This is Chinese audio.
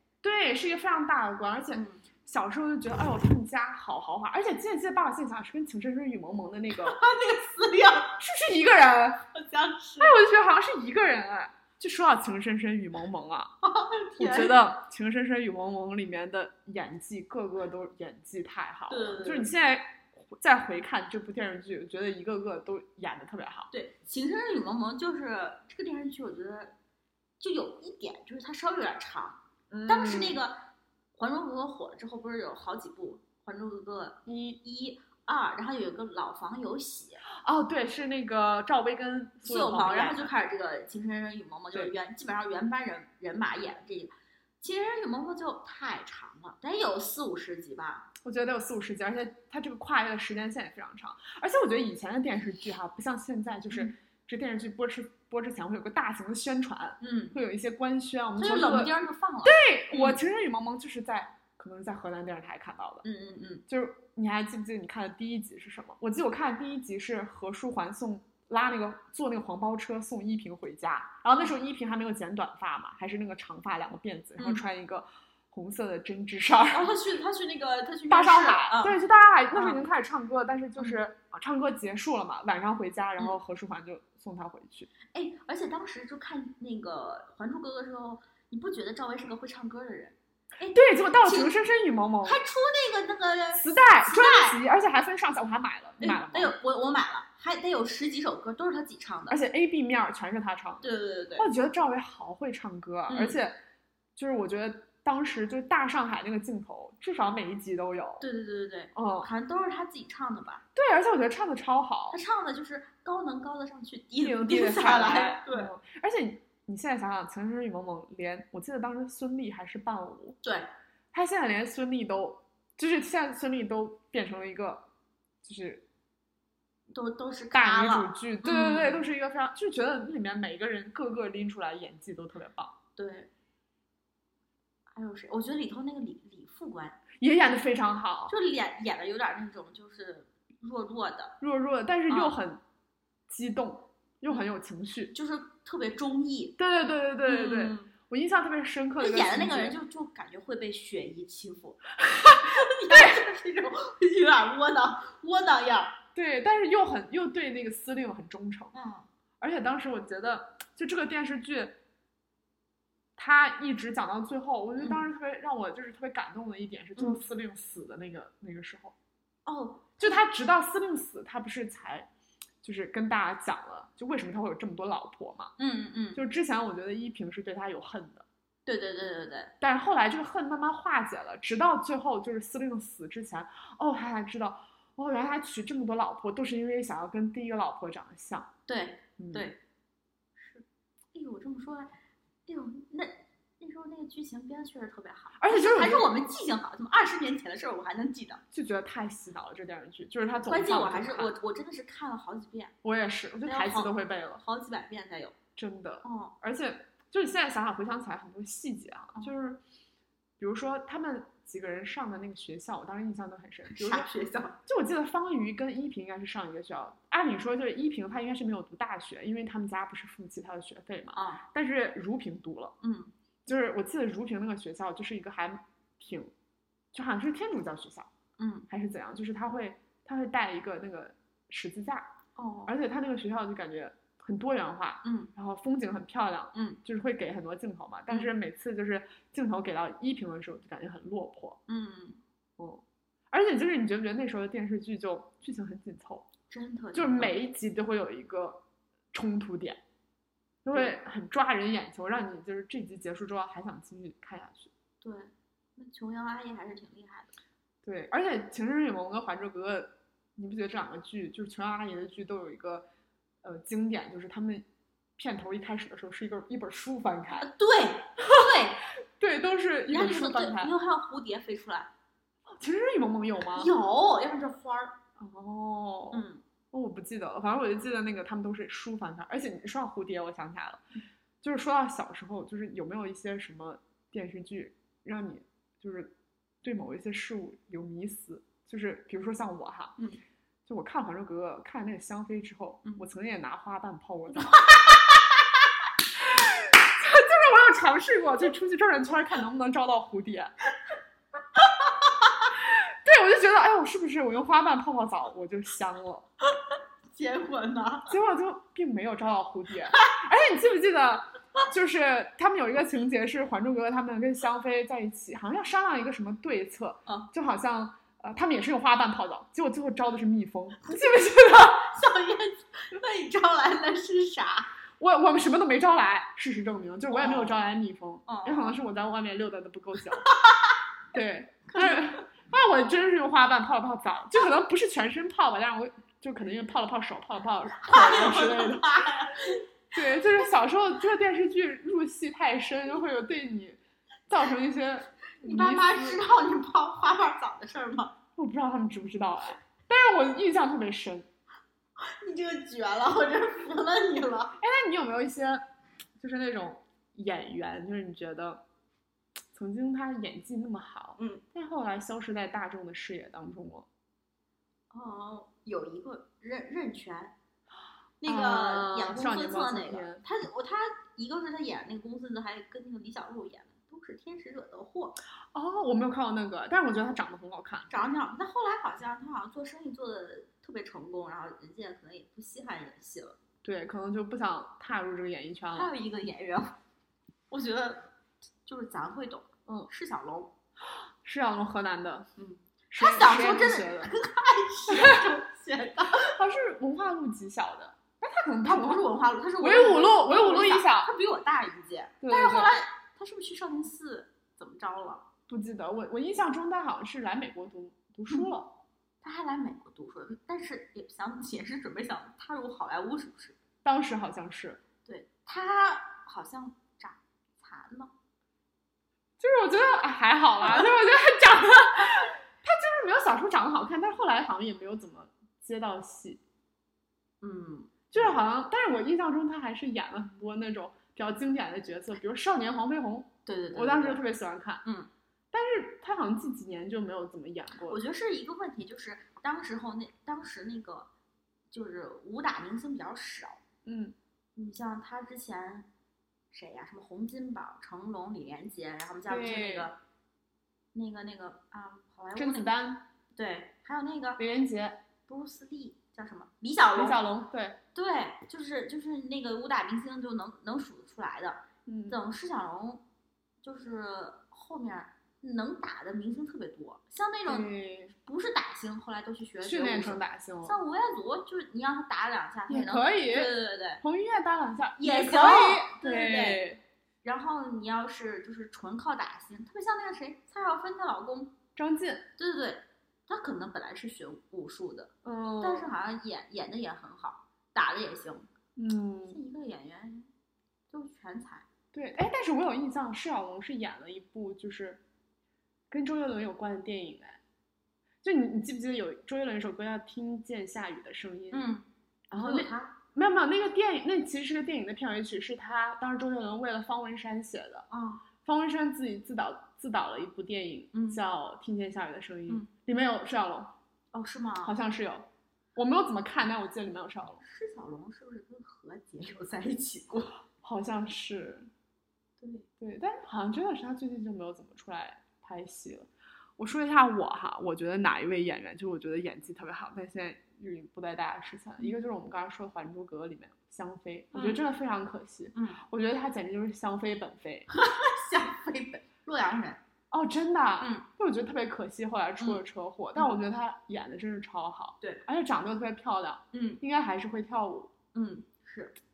对，是一个非常大的官，而且嗯小时候就觉得，哎呦，他们家好豪华，而且金燕西的爸爸现在想是跟《情深深雨蒙蒙》的 那个那个资料是不是一个人？哎，好像是。我就觉得好像是一个人哎。就说到《情深深雨蒙蒙》啊，我觉天得《情深深雨蒙蒙》里面的演技，个个都演技太好了。对对对就是你现在再回看这部电视剧，觉得一个个都演的特别好。对，《情深深雨蒙蒙》就是这个电视剧，我觉得就有一点，就是它稍微有点长。当时个那个《还珠格格》火了之后，不是有好几部《还珠格格》一一、二，然后有一个老房有喜，哦，对，是那个赵薇跟苏有有朋，然后演就的开始这个《情深深雨蒙蒙》，就是对原基本上原班人人马演这个。《情深深雨蒙蒙》就太长了，得有四五十集吧。我觉得得有四五十集，而且它这个跨越的时间线也非常长。而且我觉得以前的电视剧哈，不像现在，就是嗯这电视剧播之播之前会有个大型的宣传，嗯，会有一些官宣。我们它就从嗯冷各不丁儿就放了。对，我嗯《情深深雨蒙蒙》就是在可能是在河南电视台看到的。嗯嗯嗯，就是你还记不记得你看的第一集是什么？我记得我看的第一集是何书桓送拉那个坐那个黄包车送依萍回家，然后那时候依萍还没有剪短发嘛，还是那个长发两个辫子，然后嗯穿一个红色的针织衫儿。 然后他去他去那个他去大面上试 海，嗯对，去大上海，那时候已经开始唱歌了，但是就是啊唱歌结束了嘛，晚上回家，然嗯后何书桓就送她回去。哎，而且当时就看那个《还珠格格》的时候，你不觉得赵薇是个会唱歌的人？哎，对，结果到了《其实情深深雨蒙蒙》还出那个那个，磁带专辑，而且还分上下，我还买了，你买了哎呦吗？，我我买了，还得有十几首歌都是他自己唱的而。且 A B 面儿全是他唱的。对对对对对，我觉得赵薇好会唱歌啊，嗯而且就是我觉得当时就是大上海那个镜头，至少每一集都有。对对对对对，嗯，好像都是他自己唱的吧？对，而且我觉得唱的超好他，唱的就是高能高得上去，低顶能低低的得下来来。。对嗯而且你你现在想想，《情深深雨蒙蒙》连我记得当时孙俪还是伴舞，对，她现在连孙俪都，就是现在孙俪都变成了一个，就是都都是大嘎女了。主剧，对对对，嗯都是一个非常，就觉得里面每个人个个拎出来演技都特别棒，对，还有谁？我觉得里头那个李李副官，也演的非常好，就脸演的有点那种就是弱弱的。弱弱的，但是又啊很激动，又嗯很有情绪。就是特别中意。对对对对对对，嗯我印象特别深刻的就一个演的那情个人节就就感觉会被雪姨欺 负， 对，就是这种有点窝囊窝囊样儿。对，但是又很又对那个司令很忠诚，嗯，而且当时我觉得就这个电视剧。他一直讲到最后，我觉得当时特别让我就是特别感动的一点是，就是嗯司令死的那个、那个时候，哦，就他直到司令死，他不是才就是跟大家讲了，就为什么他会有这么多老婆嘛？嗯嗯嗯，就之前我觉得依萍是对他有恨的，对对对对对，但是后来这个恨慢慢化解了，直到最后就是司令死之前，哦，他才知道，哦，原来他娶这么多老婆都是因为想要跟第一个老婆长得像。对嗯、对，是。哎呦，我这么说来，哎呦，那那时候那个剧情编的确实特别好，而且就是还是我们记性好，怎么二十年前的事儿我还能记得？就觉得太洗脑了，这电视剧就是他总关键放我着还是看我我真的是看了好几遍，我也是，我觉得哎呀台词好都会背了，好几百遍才有。真的。哦，而且就是现在想想回想起来很多细节啊，嗯就是比如说他们几个人上的那个学校，我当时印象都很深。比如说啥学校？就我记得方瑜跟依萍应该是上一个学校，按理说就是依萍她应该是没有读大学，因为他们家不是付不起她的学费嘛。啊，但是如萍读了，嗯，就是我记得如萍那个学校就是一个还挺，就好像是天主教学校嗯，还是怎样，就是他会他会带一个那个十字架，哦，而且他那个学校就感觉很多元化，嗯然后风景很漂亮，嗯就是会给很多镜头嘛。但是每次就是镜头给到依萍的时候，就感觉很落魄，嗯，嗯。而且就是你觉不觉得那时候的电视剧就剧情很紧凑，真的就是每一集都会有一个冲突点，就会很抓人眼球，让你就是这集结束之后还想继续看下去。对，那琼瑶阿姨还是挺厉害的。对，而且《情深深雨蒙》跟《还珠格格》，你不觉得这两个剧就是琼瑶阿姨的剧都有一个呃经典，就是他们片头一开始的时候是一个呃一本书翻开，啊，对 对，对，都是一然本后书说对翻，开因。为还有蝴蝶飞出来， 《情深深雨蒙蒙》有吗？有，要不然就是花儿。哦，啊嗯，哦，我不记得了，反正我就记得那个他们都是书翻开，而且你说到蝴蝶，我想起来了，嗯就是说到小时候，就是有没有一些什么电视剧让你就是对某一些事物有迷思，就是比如说像我哈，嗯，就我看《还珠格格》看那个香妃之后，嗯我曾经也拿花瓣泡 过澡。就是我有尝试过，就出去转转圈儿，看能不能招到蝴蝶。 对，我就觉得，哎，我是不是我用花瓣泡泡澡，我就香了？结果呢？结果就并没有招到蝴蝶。而且你记不记得，就是他们有一个情节是《还珠格格》，他们跟香妃在一起，好像要商量一个什么对策，嗯就好像呃，他们也是用花瓣泡澡，结果最后招的是蜜蜂，你记不记得？ 小燕子，那你招来的是啥？我我们什么都没招来，事实证明，就我也没有招来蜜蜂，哦也可能是我在外面溜达的不够 久。对，但是那我真是用花瓣泡了泡澡，就可能不是全身泡吧，但是我就可能因为泡了泡手，泡了 泡腿之类的。对，就是小时候这个电视剧入戏太深，就会有对你造成一 些你迷爸妈思知道你泡花瓣澡的事儿吗？我不知道他们知不知道哎，但是我印象特别深。你这个绝了，我真服了你了。哎，那你有没有一些就是那种演员，就是你觉得曾经他演技那么好，嗯，但后来消失在大众的视野当中了？哦，有一个任任泉，那啊个演公少孙年策包青那个天，他我他一个是他演那个公孙策，还跟那个李小璐演的，都是天使惹的祸，哦，我没有看过那个，但是我觉得他长得很好看。长得挺好看。但后来好像他好像做生意做的特别成功，然后人家可能也不稀罕演戏了。对，可能就不想踏入这个演艺圈还了。有一个演员，我觉得就是咱会懂，嗯，释小龙，释小龙，河南的，嗯，谁他小谁时也候不真学的的 跟爱学学的，他是文化路极小的，但嗯他可能他不是文化路，他是唯舞路唯舞路一小他比我大一届，对但对是对后来他是不是去少林寺怎么着了？不记得我我印象中他好像是来美国读读嗯书了，他还来美国读书，但是也想也是准备想踏入好莱坞，是不是？当时好像是，对他好像长残了，就是我觉得、哎还好啦，就是我觉得他长得，他就是没有小时候长得好看，但是后来好像也没有怎么接到戏，嗯，就是好像，但是我印象中他还是演了很多那种比较经典的角色，比如《少年黄飞鸿对对对》，我当时对就特别喜欢看，嗯，但是他好像近几年就没有怎么演过我了，觉得是一个问题，就是当时候那当时那个就是武打明星比较少，嗯，你像他之前谁呀、什么洪金宝、成龙、李连杰，然后我们加不是那对个那个那个啊，好莱坞甄那子个丹、对，还有那个李连杰、 Bruce Lee 叫什么李小龙，李小龙，对，对，就是就是那个武打明星就能能数得出来的。嗯，等释小龙就是后面能打的明星特别多，像那种对，不是打星，后来都去学训练学武成术打星了。像吴彦祖，就是你让他打两下，哦他也能。可以对对对对。彭于晏搭两下也可行以，对对对然后你要是就是纯靠打星，特别像那个谁，蔡少芬她老公，张晋，对对对，他可能本来是学武术的，嗯，但是好像演演的也很好，打的也行。这嗯，一个演员就是全才。对，哎，但是我有印象，释小龙是演了一部就是跟周杰伦有关的电影，哎，就你你记不记得有周杰伦有一首歌叫《听见下雨的声音》？，嗯，然后有那他没有没有那个电影，那其实是个电影的片尾曲，是他当时周杰伦为了方文山写的，啊，方文山自己自导自导了一部电影，嗯叫《听见下雨的声音》，嗯里面有释小龙，哦，是吗？好像是有，我没有怎么看，但我记得里面有释小龙，释小龙是不是跟何洁有在一起过？ 好像是，对， 对，但是好像真的是他最近就没有怎么出来拍戏了。我说一下我哈，我觉得哪一位演员，就是我觉得演技特别好，但现在运营不在大家视线。一个就是我们刚才说的《还珠格格》里面香妃，我觉得嗯真的非常可惜。嗯，我觉得她简直就是香妃本 妃香妃本洛阳人，哦，真的。嗯，就我觉得特别可惜，后来出了车祸，但我觉得她演的真是超好，对，而且长得又特别漂亮，嗯应该还是会跳舞。嗯，是，